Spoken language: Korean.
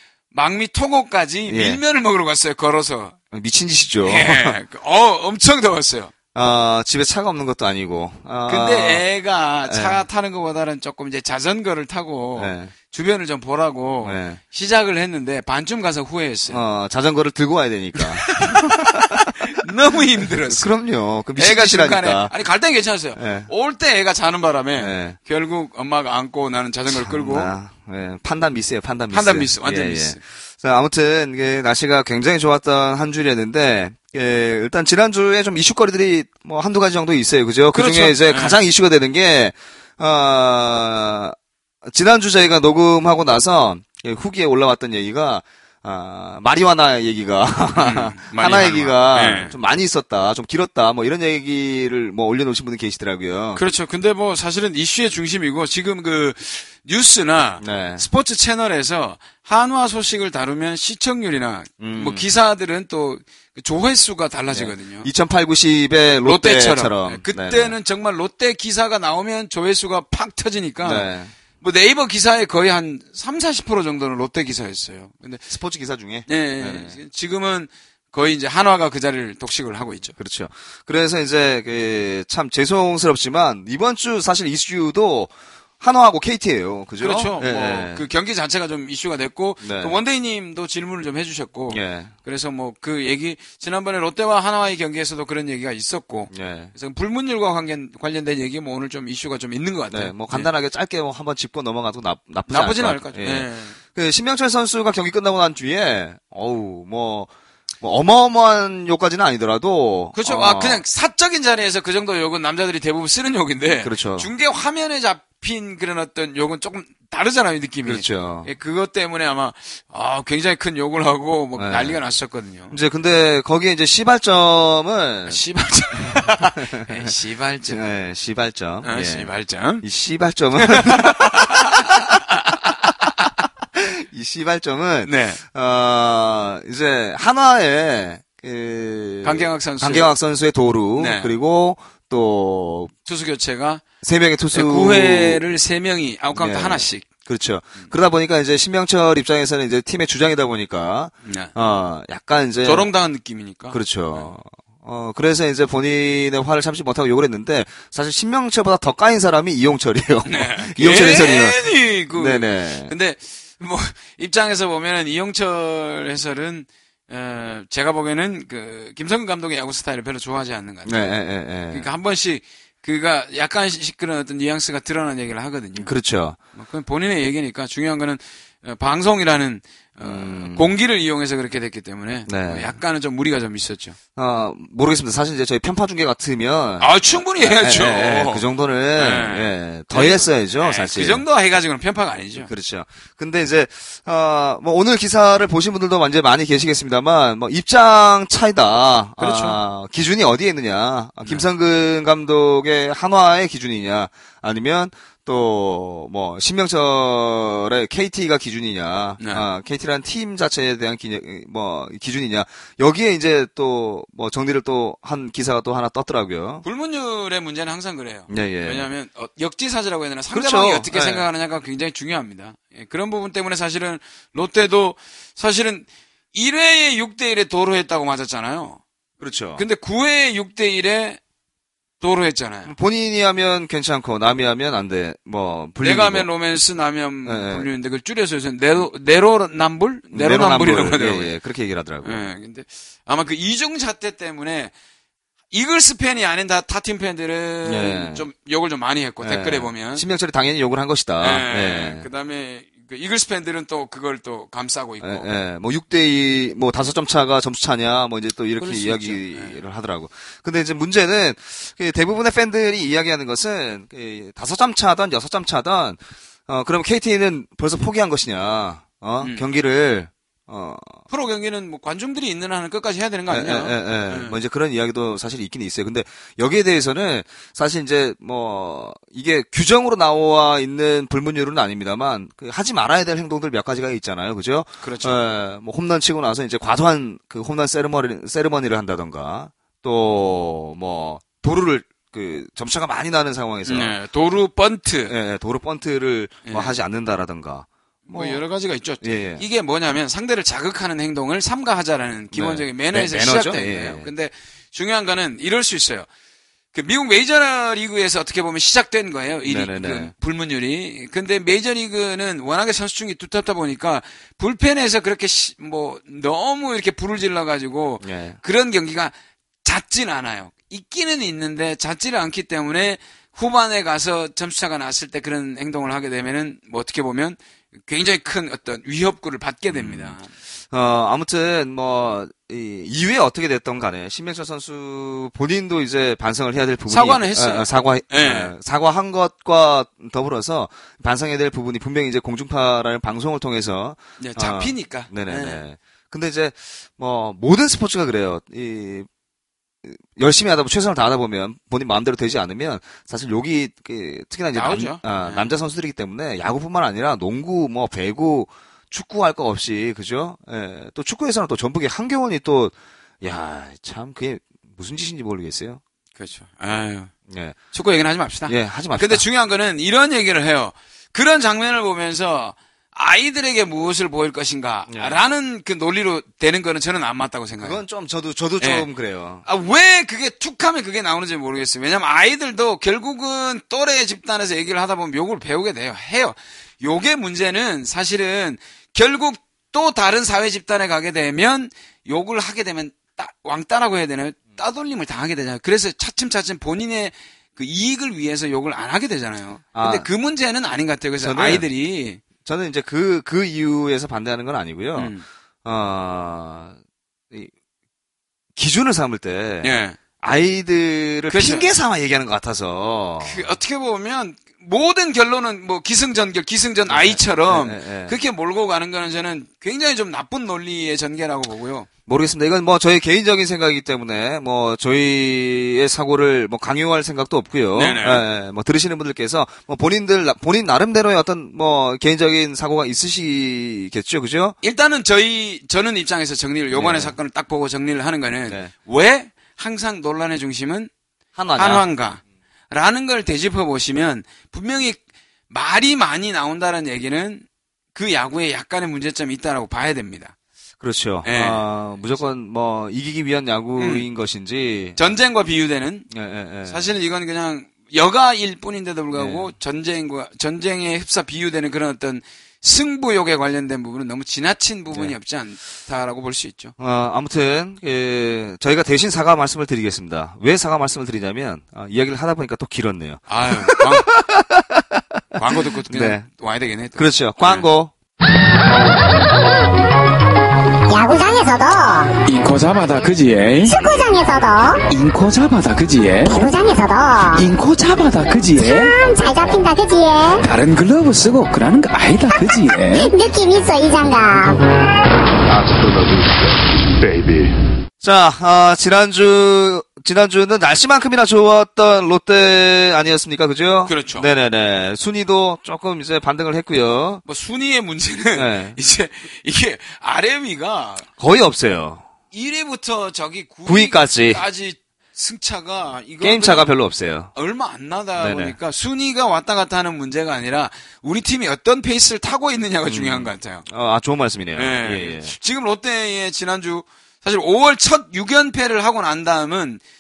망미 통호까지 예. 밀면을 먹으러 갔어요 걸어서 미친 짓이죠. 예. 그, 어 엄청 더웠어요 아 집에 차가 없는 것도 아니고. 아, 근데 애가 차 타는 것보다는 조금 이제 자전거를 타고 네. 주변을 좀 보라고 네. 시작을 했는데 반쯤 가서 예. 후회했어요 어, 자전거를 들고 와야 되니까. 너무 힘들었어 그럼요. 그 미친 애가 중간에 짓이라니까. 아니 갈 땐 괜찮았어요 네. 올 때 애가 자는 바람에 네. 결국 엄마가 안고 나는 자전거를 끌고 아, 예, 판단 미스예요, 판단 미스. 판단 미스, 완전 예, 예. 미스. 자, 아무튼 예, 날씨가 굉장히 좋았던 한 주일이었는데 예, 일단 지난주에 좀 이슈거리들이 뭐 한두 가지 정도 있어요. 그죠? 그중에 그렇죠. 이제 예. 가장 이슈가 되는 게 아, 지난주 저희가 녹음하고 나서 예, 후기에 올라왔던 얘기가 아, 마리화나 얘기가 하나 마리화나. 얘기가 네. 좀 많이 있었다, 좀 길었다, 뭐 이런 얘기를 뭐 올려놓으신 분이 계시더라고요. 그렇죠. 근데 뭐 사실은 이슈의 중심이고 지금 그 뉴스나 네. 스포츠 채널에서 한화 소식을 다루면 시청률이나 음. 뭐 기사들은 또그 조회수가 달라지거든요. 예, 네, 2008, 90의 네. 롯데처럼. 네, 그때는 정말 롯데 기사가 나오면 조회수가 팍 터지니까 네. 뭐 네이버 기사의 거의 한 3, 40% 정도는 롯데 기사였어요. 근데 스포츠 기사 중에. 예, 예, 지금은 거의 이제 한화가 그 자리를 독식을 하고 있죠. 그렇죠. 그래서 이제 그참 죄송스럽지만 이번 주 사실 이슈도 한화하고 KT예요. 그죠? 그렇죠. 예, 뭐 예. 그 경기 자체가 좀 이슈가 됐고 네. 또 원데이님도 질문을 좀 해주셨고 예. 그래서 뭐 그 얘기 지난번에 롯데와 하나와의 경기에서도 그런 얘기가 있었고 예. 그래서 불문율과 관련 관련된 얘기 뭐 오늘 좀 이슈가 좀 있는 것 같아요. 네, 뭐 간단하게 짧게 뭐 한번 짚고 넘어가도 나, 예. 나쁘지 나쁘진 않을 않을 것 것 같아요. 같아요. 예. 예. 그 신명철 선수가 경기 끝나고 난 뒤에 어우 뭐, 뭐 어마어마한 욕까지는 아니더라도 그렇죠. 어, 아 그냥 사적인 자리에서 그 정도 욕은 남자들이 대부분 쓰는 욕인데 그렇죠. 중계 화면에 잡힌 그런 어떤 욕은 조금 다르잖아요 느낌이. 그렇죠. 예, 그것 때문에 아마 아, 굉장히 큰 욕을 하고 뭐 네. 난리가 났었거든요. 이제 근데 거기에 이제 시발점을 시발점. 아, 시발점. 네, 시발점. 아, 예. 시발점. 이 시발점은 이 시발점은 네. 어, 이제 한화의 그 강경학 선수. 강경학 선수의 도루 네. 그리고 또 투수 교체가 세 명의 투수 네, 9회를 음. 세명이 아웃카운트 네. 하나씩. 그렇죠. 그러다 보니까 이제 신명철 입장에서는 이제 팀의 주장이다 보니까 네. 어 약간 이제 조롱당한 느낌이니까. 그렇죠. 네. 어 그래서 이제 본인의 화를 참지 못하고 욕을 했는데 사실 신명철보다 더 까인 사람이 이용철이에요. 이용철 해설위원. 괜히 네. 예. 그. 네네. 근데 뭐 입장에서 보면은 이용철 해설은 어, 제가 보기에는 그 김성근 감독의 야구 스타일을 별로 좋아하지 않는 것 같아요. 네, 예, 예, 예. 그러니까 한 번씩 그가 약간씩 그런 어떤 뉘앙스가 드러난 얘기를 하거든요. 그렇죠. 뭐 그건 본인의 얘기니까 중요한 거는 어, 방송이라는 어, 공기를 이용해서 그렇게 됐기 때문에 음. 네. 어, 약간은 좀 무리가 좀 있었죠. 어, 모르겠습니다. 사실 이제 저희 편파 중계 같으면. 아 충분히 해야죠. 예, 예, 예. 그 정도는, 네. 예, 더 했어야죠, 네, 사실. 그 정도 해가지고는 편파가 아니죠. 그렇죠. 근데 이제, 어, 뭐 오늘 기사를 보신 분들도 이제 많이 계시겠습니다만, 뭐 입장 차이다. 그렇죠. 네. 아, 기준이 어디에 있느냐. 아, 김상근 감독의 한화의 기준이냐. 아니면 또, 뭐, 신명철의 KT가 기준이냐. 네. 아, KT라는 팀 자체에 대한 기, 뭐, 기준이냐. 여기에 이제 또, 뭐, 정리를 또 한 기사가 또 하나 떴더라고요. 불문율의 문제는 항상 그래요. 예, 예. 왜냐하면 어, 역지사지라고 해야 되나 상대방이 그렇죠. 어떻게 예. 생각하느냐가 굉장히 중요합니다. 예, 그런 부분 때문에 사실은 롯데도 사실은 1회에 6대 1에 도로했다고 맞았잖아요. 그렇죠. 근데 9회에 6대 1에 도로했잖아요. 본인이 하면 괜찮고, 남이 하면 안 돼. 뭐, 불리고. 내가 하면 로맨스 나면 예, 예. 분류인데 그걸 줄여서 요새 네로 네로남불 음, 네로남불이라고 하더라고요. 예, 예, 그렇게 얘기를 하더라고요. 예, 근데 아마 그 이중 잣대 때문에 이글스 팬이 아닌 다 타 팀 팬들은 예. 좀 욕을 좀 많이 했고 예. 뭐 댓글에 보면 신명철이 당연히 욕을 한 것이다. 예. 예. 그다음에 그 이글스 팬들은 또 그걸 또 감싸고 있고 예, 예. 뭐 6대2, 뭐 5점 차가 점수 차냐, 뭐 이제 또 이렇게 그럴 수 이야기를 하더라고. 근데 이제 문제는 그 대부분의 팬들이 이야기하는 것은 그 5점 차든 6점 차든 어, 그럼 KT는 벌써 포기한 것이냐, 어, 음. 경기를, 어, 프로 경기는 뭐 관중들이 있는 한은 끝까지 해야 되는 거 예, 아니냐? 예, 예, 예. 예. 뭐 이제 그런 이야기도 사실 있긴 있어요. 근데 여기에 대해서는 사실 이제 뭐 이게 규정으로 나와 있는 불문율은 아닙니다만 그 하지 말아야 될 행동들 몇 가지가 있잖아요. 그죠? 그렇죠. 예, 뭐 홈런 치고 나서 이제 과도한 그 홈런 세리머니 세리머니를 한다던가 또 뭐 도루를 그 점차가 많이 나는 상황에서 네, 도루 번트 예, 예, 도루 번트를 뭐 예. 하지 않는다라던가 뭐 뭐- 여러 가지가 있죠. 예, 예. 이게 뭐냐면 상대를 자극하는 행동을 삼가하자라는 기본적인 네, 매너에서 매너죠. 시작된 예, 거예요. 예. 근데 중요한 거는 이럴 수 있어요. 그 미국 메이저 리그에서 어떻게 보면 시작된 거예요. 이 네, 네, 리그, 네. 불문율이. 근데 메이저 리그는 워낙에 선수층이 두텁다 보니까 불펜에서 그렇게 시- 뭐 너무 이렇게 불을 질러 가지고 예. 그런 경기가 잦진 않아요. 있기는 있는데 잦지를 않기 때문에 후반에 가서 점수차가 났을 때 그런 행동을 하게 되면은 뭐 어떻게 보면 굉장히 큰 어떤 위협구를 받게 됩니다. 어, 아무튼 뭐 이, 이후에 어떻게 됐던 간에 신명철 선수 본인도 이제 반성을 해야 될 부분이 사과는 했어요. 어, 어, 사과 예. 어, 사과한 것과 더불어서 반성해야 될 부분이 분명히 이제 공중파라는 방송을 통해서 예, 잡히니까. 아, 네네네. 예. 근데 이제 뭐 모든 스포츠가 그래요. 이 열심히 하다 보면 최선을 다하다 보면 본인 마음대로 되지 않으면 사실 여기 그 특히나 이제 나오죠. 네. 자 선수들이기 때문에 야구뿐만 아니라 농구 뭐 배구 축구 할 거 없이 그죠? 예. 또 축구에서는 또 전북의 한경원이 또 야 참 그게 무슨 짓인지 모르겠어요. 그렇죠. 아유. 예. 축구 얘기는 하지 맙시다. 예, 하지 맙시다. 근데 중요한 거는 이런 얘기를 해요. 그런 장면을 보면서 아이들에게 무엇을 보일 예. 것인가라는 그 논리로 되는 거는 저는 안 맞다고 생각해요. 그건 좀 저도 저도 예. 좀 그래요. 아, 왜 그게 툭 하면 그게 나오는지 모르겠어요. 왜냐면 아이들도 결국은 또래 집단에서 얘기를 하다 보면 욕을 배우게 돼요. 해요. 요게 문제는 사실은 결국 또 다른 사회 집단에 가게 되면 욕을 하게 되면 따- 왕따라고 해야 되나요? 따돌림을 당하게 되잖아요. 그래서 차츰차츰 본인의 그 이익을 위해서 욕을 안 하게 되잖아요. 근데 아. 그 문제는 아닌 것 같아요. 그래서 저는- 아이들이 저는 이제 그 그 이유에서 반대하는 건 아니고요. 음, 어, 이, 기준을 삼을 때 예. 아이들을 그렇죠. 핑계 삼아 얘기하는 것 같아서 그 어떻게 보면 모든 결론은 뭐 기승전결, 기승전 아이처럼 네, 네, 네. 그렇게 몰고 가는 거는 저는 굉장히 좀 나쁜 논리의 전개라고 보고요. 모르겠습니다. 이건 뭐 저희 개인적인 생각이기 때문에 뭐 저희의 사고를 뭐 강요할 생각도 없고요. 네네. 예, 예. 뭐 들으시는 분들께서 뭐 본인들 나- 본인 나름대로의 어떤 뭐 개인적인 사고가 있으시겠죠, 그죠? 일단은 저희 저는 입장에서 정리를 요번에 네. 사건을 딱 보고 정리를 하는 거는 네. 아, 왜 항상 논란의 중심은 한화냐? 한화인가라는 걸 되짚어 보시면 분명히 말이 많이 나온다는 얘기는 그 야구에 약간의 문제점이 있다라고 봐야 됩니다. 그렇죠. 예. 아, 무조건 뭐 이기기 위한 야구인 것인지. 전쟁과 비유되는 예, 예, 예. 사실은 이건 그냥 여가일 뿐인데도 불구하고 전쟁과 전쟁에 흡사 비유되는 그런 어떤 승부욕에 관련된 부분은 너무 지나친 부분이 네. 없지 않다라고 볼 수 있죠. 어, 아무튼 예, 저희가 대신 사과 말씀을 드리겠습니다. 왜 사과 말씀을 드리냐면 아, 이야기를 하다 보니까 또 길었네요. 아유, 광- 광고 듣고 그냥 네. 와야 되겠네. 또. 그렇죠. 광고. 네. 야구장에서도 인코 잡아다 그지에 축구장에서도 인코 잡아다 그지에 배구장에서도 인코 잡아다 그지에 참 잘 잡힌다 그지? 다른 글러브 쓰고 그러는 거 아니다 그지에 느낌 있어 이 장갑 Hasta la vista, baby. 자, 아, 지난주 지난주는 날씨만큼이나 좋았던 롯데 아니었습니까? 그죠? 그렇죠. 네네네. 순위도 조금 이제 반등을 했고요. 뭐 순위의 문제는 네. 이제 이게 아래 위가 거의 없어요. 1위부터 저기 9위까지. 9위까지 승차가 이거 게임 차가 별로 없어요. 얼마 안 나다 네네. 보니까 순위가 왔다 갔다 하는 문제가 아니라 우리 팀이 어떤 페이스를 타고 있느냐가 중요한 것 같아요. 어, 아, 좋은 말씀이네요. 예. 음. 예, 예. 지금 롯데의 지난주 사실 5월 첫 6연패를 하고 난 다음은